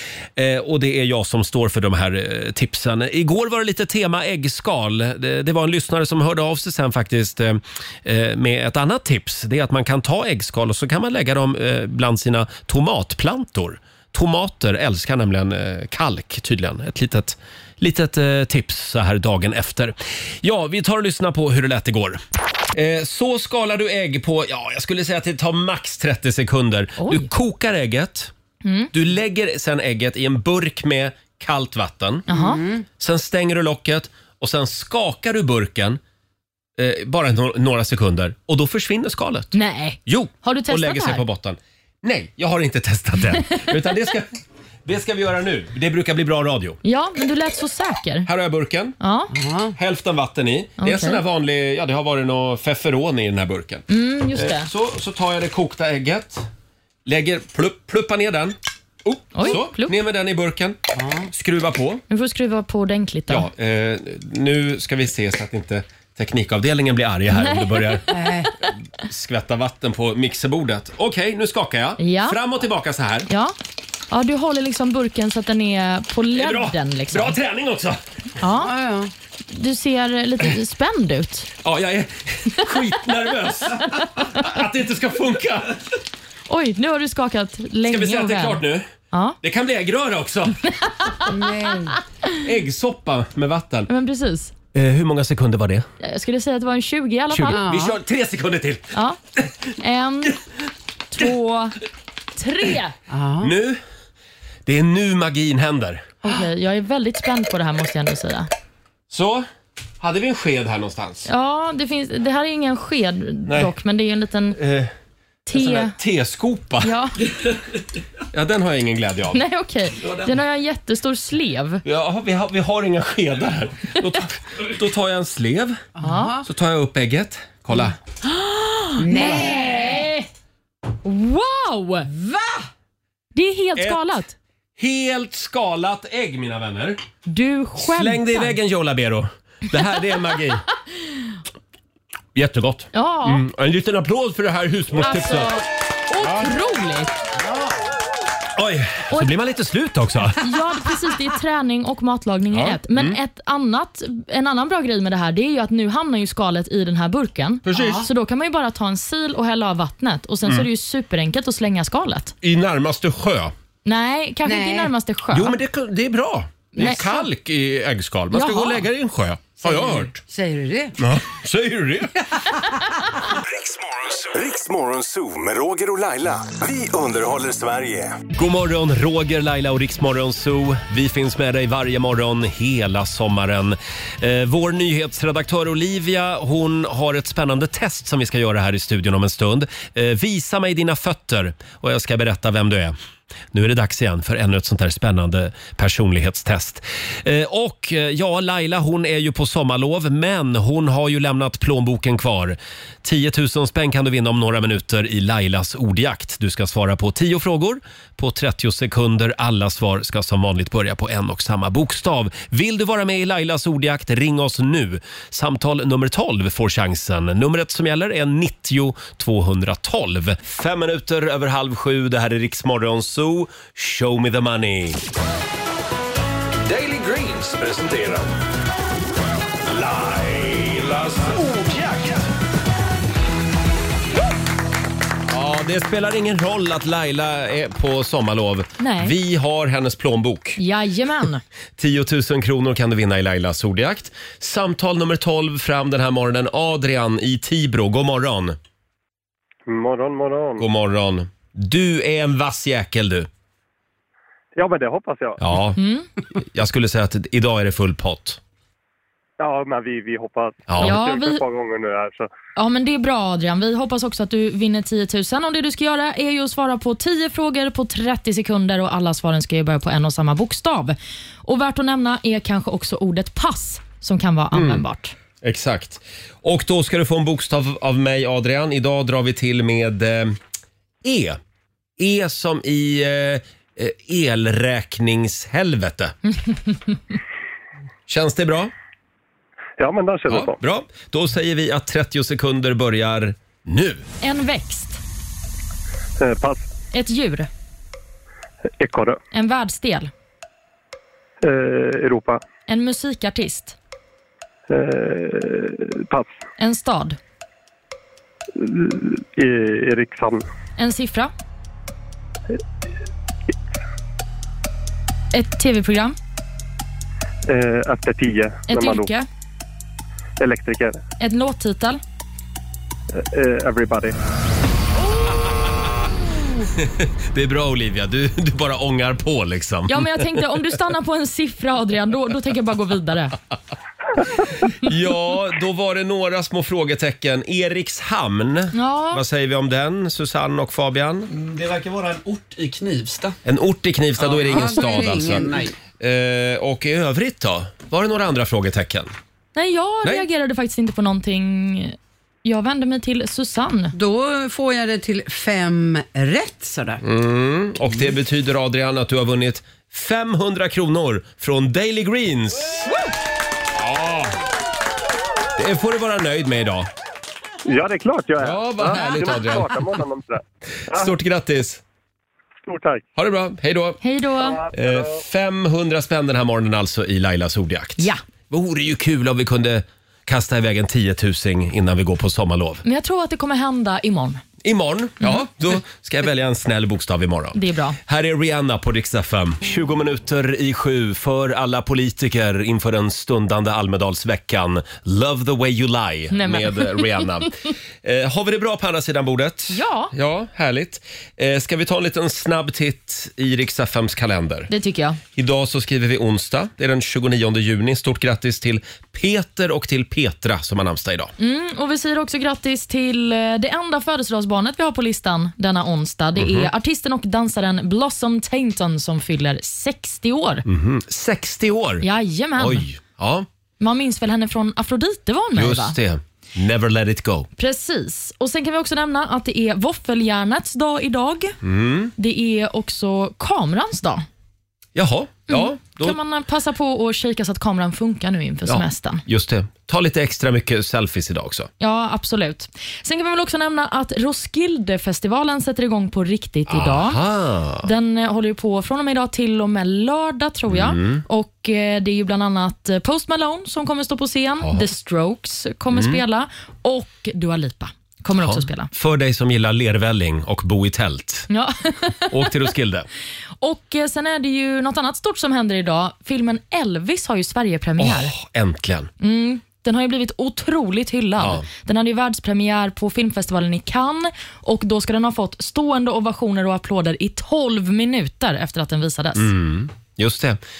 Eh, och det är jag som står för de här eh, tipsen. Igår var det lite tema äggskal. Det, det var en lyssnare som hörde av sig sen faktiskt eh, eh, med ett annat tips. Det är att man kan ta äggskal och så kan man lägga dem eh, bland sina tomatplantor. Tomater älskar nämligen eh, kalk tydligen. Ett litet, litet eh, tips så här dagen efter. Ja, vi tar och lyssnar på hur det lät igår. Eh, Så skalar du ägg på, ja, jag skulle säga att det tar max 30 sekunder. Du kokar ägget. Mm. Du lägger sen ägget i en burk med kallt vatten. Mm. Sen stänger du locket och sen skakar du burken eh, bara no- några sekunder och då försvinner skalet. Nej. Jo, Mm. Har du testat och lägger sig det här? på botten. Nej, jag har inte testat det. Utan det ska, det ska vi göra nu. Det brukar bli bra radio. Ja, men du lät så säker. Här har jag burken. Ja, Hälften vatten i. Det är en Okej. sån här vanlig, ja det har varit någon feferon i den här burken. Eh, mm, just det. Så, så tar jag det kokta ägget, lägger, plupp, pluppar ner den. Oh, Oj, så, plupp. ner med den i burken. Skruva på. Nu får du skruva på ordentligt då. Ja, eh, nu ska vi se så att inte teknikavdelningen blir arg här om det börjar skvätta vatten på mixerbordet. Okej, nu skakar jag. Ja. Fram och tillbaka så här. Ja. Ja, du håller liksom burken så att den är på Det är Bra. ledden. Liksom. Bra träning också! Ja, Ja, ja. du ser lite spänd ut. Ja, jag är skitnervös att det inte ska funka. Oj, nu har du skakat länge Ska vi säga och att det är väl. klart nu? Ja. Det kan bli äggröra också. Nej. Äggsoppa med vatten. Eh, Men precis. hur många sekunder var det? Jag skulle säga att det var en 20 i alla 20. fall. Vi kör tre sekunder till. Ja. En, två, tre. Nu. Det är nu magin händer. Okej, jag är väldigt spänd på det här måste jag ändå säga. Så, hade vi en sked här någonstans? Ja, det, finns, det här är ingen sked Nej. dock, men det är en liten Eh, sån te... här teskopa. Ja. Ja, den har jag ingen glädje av. nej okej. Den har jag en jättestor slev. Ja, vi, har, vi har inga skedar här. Då, tar- då tar jag en slev, Ja. så tar jag upp ägget. Kolla. Mm. Nej! Wow! Va? Eh. Det är helt Ett. skalat. Helt skalat ägg, mina vänner. Du skämtar. Släng det i väggen, Joe Labero. Det här det är magi. Jättegott. Ja, Mm, en liten applåd för det här husmorstipset. alltså. Otroligt! Oj, så blir man lite slut också. Ja, precis. Det är träning och matlagning i Ja, Mm. ett. Men ett annat, en annan bra grej med det här det är ju att nu hamnar ju skalet i den här burken. Precis. Mm. Så då kan man ju bara ta en sil och hälla av vattnet och sen så är det ju superenkelt att slänga skalet. I närmaste sjö. Nej, kanske inte i Nej. närmaste sjö. Jo, men det, det är bra. Det är Nej. kalk i äggskal. Man ska Jaha. gå och lägga det i en sjö. Har jag hört. Säger du det? Ja, säger du det? Riksmorgon Zoo med Roger och Laila. Vi underhåller Sverige. God morgon, Roger, Laila och Riksmorgon Zoo. Vi finns med dig varje morgon hela sommaren. Eh, vår nyhetsredaktör Olivia hon har ett spännande test som vi ska göra här i studion om en stund. Eh, visa mig dina fötter och jag ska berätta vem du är. Nu är det dags igen för ännu ett sånt här spännande personlighetstest. Eh, och eh, ja, Laila hon är ju på på sommarlov, men hon har ju lämnat plånboken kvar. 10 000 spänn kan du vinna om några minuter i Lailas ordjakt. Du ska svara på 10 frågor på 30 sekunder. Alla svar ska som vanligt börja på en och samma bokstav. Vill du vara med i Lailas ordjakt, ring oss nu. Samtal nummer 12 får chansen. Numret som gäller är 90 212. Fem minuter över halv sju. Det här är Riksmorgon Zoo. Show me the money. Daily Greens presenterar Lailas ordjakt. Ja, det spelar ingen roll att Laila är på sommarlov. Nej. Vi har hennes plånbok. Jajamän. 10 000 kronor kan du vinna i Lailas ordjakt. Samtal nummer 12 fram den här morgonen. Adrian i Tibro, god morgon. Morgon, morgon. God morgon. Du är en vass jäkel du. Ja, men det hoppas jag. Ja, Ja, jag skulle säga att idag är det full pott. men vi, vi hoppas. Ja. Jag har Ja, försökt vi- ett par gånger nu här, så Ja, men det är bra Adrian. Vi hoppas också att du vinner 10 000. Och det du ska göra är ju att svara på 10 frågor på 30 sekunder och alla svaren ska ju börja på en och samma bokstav. Och värt att nämna är kanske också ordet pass som kan Mm. vara användbart. Exakt. Och då ska du få en bokstav av mig Adrian. Idag drar vi till med eh, E. E som i eh, eh, elräkningshelvete. Känns det bra? ja, men den känns det Ja, som. bra. Då säger vi att 30 sekunder börjar nu. En växt, Eh, Pass. ett djur, Ekorre. en världsdel, Eh, Europa. en musikartist, Eh, pass. en stad, I, Erikshamn. en siffra. Ett tv-program, Eh, efter tio. ett när man yrke, dog. Elektriker. ett låttitel. Eh, everybody. Det är bra Olivia, du, du bara ångar på liksom. Ja, men jag tänkte om du stannar på en siffra Adrian, då, då tänker jag bara gå vidare. Ja, då var det några små frågetecken. Erikshamn, Ja. vad säger vi om den? Susanne och Fabian? Det verkar vara en ort i Knivsta. En ort i Knivsta, då är det ingen Ja, då är stad det alltså. ingen, nej. Eh, och i övrigt då? Var det några andra frågetecken? Nej, jag Nej. reagerade faktiskt inte på någonting. Jag vände mig till Susanne. Då får jag det till fem rätt sådär. Mm. Och det betyder Adrian att du har vunnit 500 kronor från Daily Greens. Ah. Ja. Det får du vara nöjd med idag. Ja, det är klart jag är. Ja, vad härligt, det var Adrian. klart, jag målar någon sådär. Stort grattis! Stort tack. Ha det bra, hej då! Hej då. Eh, 500 spänn den här morgonen alltså i Lailas ordjakt. Ja. Vore ju kul om vi kunde kasta iväg en 10 000 innan vi går på sommarlov. Men jag tror att det kommer hända imorgon. Mm. Imorgon, ja, då ska jag välja en snäll bokstav imorgon. Det är bra. Här är Rihanna på Rix FM. 20 minuter i sju för alla politiker inför den stundande Almedalsveckan. Love the way you lie Nej, men. med Rihanna. eh, har vi det bra på andra sidan bordet? Ja. Ja, härligt. Eh, ska vi ta en liten snabb titt i Rix FMs kalender? Det tycker jag. Idag så skriver vi onsdag. Det är den 29 juni. Stort grattis till Peter och till Petra som har namnsdag idag. Mm, och Vi säger också grattis till eh, det enda födelsedagsbarnet vi har på listan denna onsdag. Mhm. Det är artisten och dansaren Blossom Tainton som fyller 60 år. 60 Mhm. år! Jajamän. Oj! Ja, Man minns väl henne från Afrodite var hon med va? just det. Never let it go. Precis. Och Sen kan vi också nämna att det är våffeljärnets dag idag. Mm. Det är också kamerans dag. Mm. Jaha, ja. Då, kan man passa på att kika så att kameran funkar nu inför semestern. Just det. Ta lite extra mycket selfies idag också. Ja, absolut. Sen kan vi väl också nämna att Roskildefestivalen sätter igång på riktigt Ah. idag. Aha. Den eh, håller ju på från och med idag till och med lördag tror jag. Mm. Och eh, Det är ju bland annat eh, Post Malone som kommer stå på scen, The Strokes kommer Mm. spela och Dua Lipa kommer också spela. För dig som gillar lervälling och bo i tält, Ja. åk till Roskilde. och eh, Sen är det ju något annat stort som händer idag. Filmen Elvis har ju Sverigepremiär. Mm, Åh, äntligen. Den har ju blivit otroligt hyllad. Ja. Den hade ju världspremiär på filmfestivalen i Cannes och då ska den ha fått stående ovationer och applåder i 12 minuter efter att den visades. Mm. Just det.